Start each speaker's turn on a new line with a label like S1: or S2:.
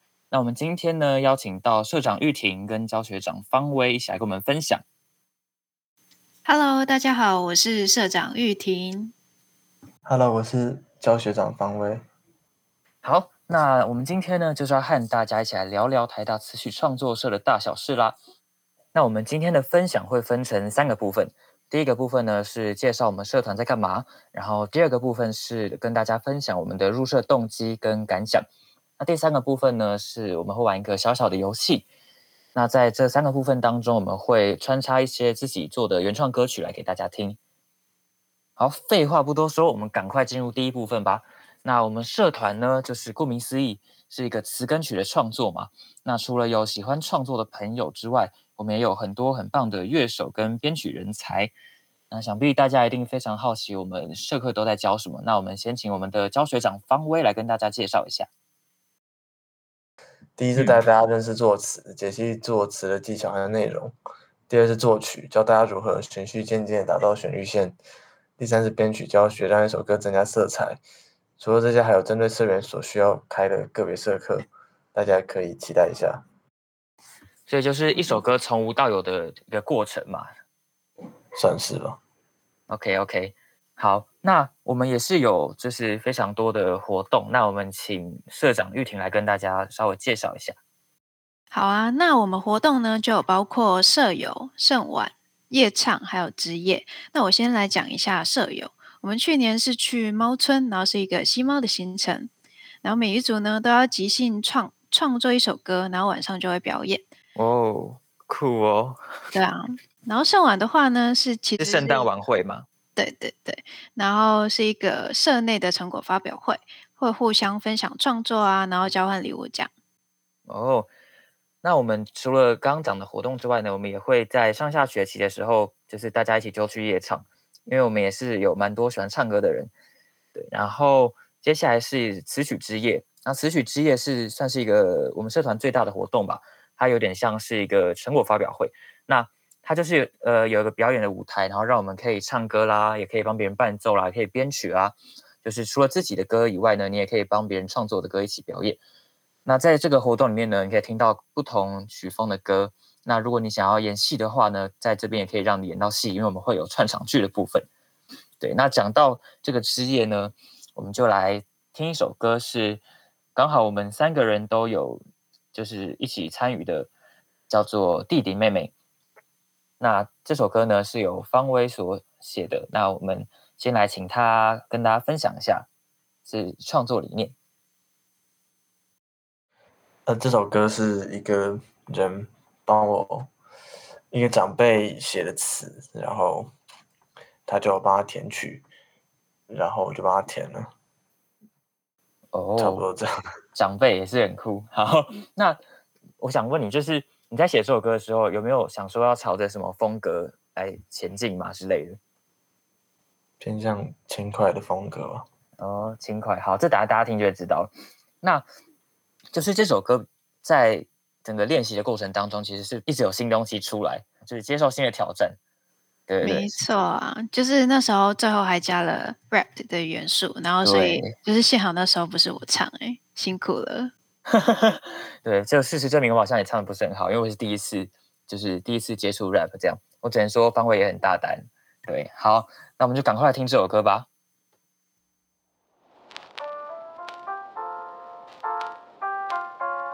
S1: 那我们今天呢，邀请到社长玉婷跟教学长方威一起来跟我们分享。
S2: Hello，大家好，我是社长玉婷。
S3: Hello，我是教学长方威。
S1: 好，那我们今天呢，就是要和大家一起来聊聊台大词曲创作社的大小事啦。那我们今天的分享会分成三个部分，第一个部分呢是介绍我们社团在干嘛，然后第二个部分是跟大家分享我们的入社动机跟感想，那第三个部分呢是我们会玩一个小小的游戏。那在这三个部分当中，我们会穿插一些自己做的原创歌曲来给大家听。好，废话不多说，我们赶快进入第一部分吧。那我们社团呢，就是顾名思义是一个词跟曲的创作嘛。那除了有喜欢创作的朋友之外，我们也有很多很棒的乐手跟编曲人才。那想必大家一定非常好奇，我们社课都在教什么？那我们先请我们的教学长方威来跟大家介绍一下。
S3: 第一是带大家认识作词，解析作词的技巧和内容；第二是作曲，教大家如何循序渐进打造旋律线；第三是编曲教学，让一首歌增加色彩。除了这些，还有针对社员所需要开的个别社课，大家可以期待一下。
S1: 所以就是一首歌从无到有的一个过程嘛。
S3: 算是吧。
S1: OK OK，好，那我们也是有就是非常多的活动，那我们请社长玉婷来跟大家稍微介绍一下。
S2: 好啊，那我们活动呢就有包括社游、盛晚、夜唱，还有之夜。那我先来讲一下社游。我们去年是去猫村，然后是一个吸猫的行程，然后每一组呢都要即兴创创作一首歌，然后晚上就会表演。
S1: 哦，酷哦！
S2: 对啊，然后盛晚的话呢是其实
S1: 是圣诞晚会吗？
S2: 对对对，然后是一个社内的成果发表会，会互相分享创作啊，然后交换礼物这样。
S1: 哦，那我们除了刚刚讲的活动之外呢，我们也会在上下学期的时候，就是大家一起就去夜唱，因为我们也是有蛮多喜欢唱歌的人。对，然后接下来是词曲之夜，那词曲之夜是算是一个我们社团最大的活动吧，它有点像是一个成果发表会。那它就是呃有一个表演的舞台，然后让我们可以唱歌啦，也可以帮别人伴奏啦，可以编曲啊。就是除了自己的歌以外呢，你也可以帮别人创作的歌一起表演。那在这个活动里面呢，你可以听到不同曲风的歌。那如果你想要演戏的话呢，在这边也可以让你演到戏，因为我们会有串场剧的部分。对，那讲到这个之夜呢，我们就来听一首歌，是刚好我们三个人都有就是一起参与的，叫做《弟弟妹妹》。那这首歌呢是由方威所写的，那我们先来请他跟大家分享一下是创作理念。
S3: 呃，这首歌是一个人帮我一个长辈写的词，然后他就帮他填曲，然后我就帮他填了。
S1: 哦，
S3: 差不多这样。
S1: 长辈也是很酷。好，那我想问你，就是你在写这首歌的时候，有没有想说要朝着什么风格来前进嘛之类的？
S3: 偏向轻快的风格吧。
S1: 哦，轻快。好，这等下大家听就会知道了。那就是这首歌在整个练习的过程当中，其实是一直有新东西出来，就是接受新的挑战。对对
S2: 没错啊，就是那时候最后还加了 rap 的元素，然后所以就是幸好那时候不是我唱、欸，哎，辛苦了。
S1: 对，就事实证明我好像也唱的不是很好，因为我是第一次，就是第一次接触 rap 这样，我只能说方伟也很大胆。对，好，那我们就赶快来听这首歌吧。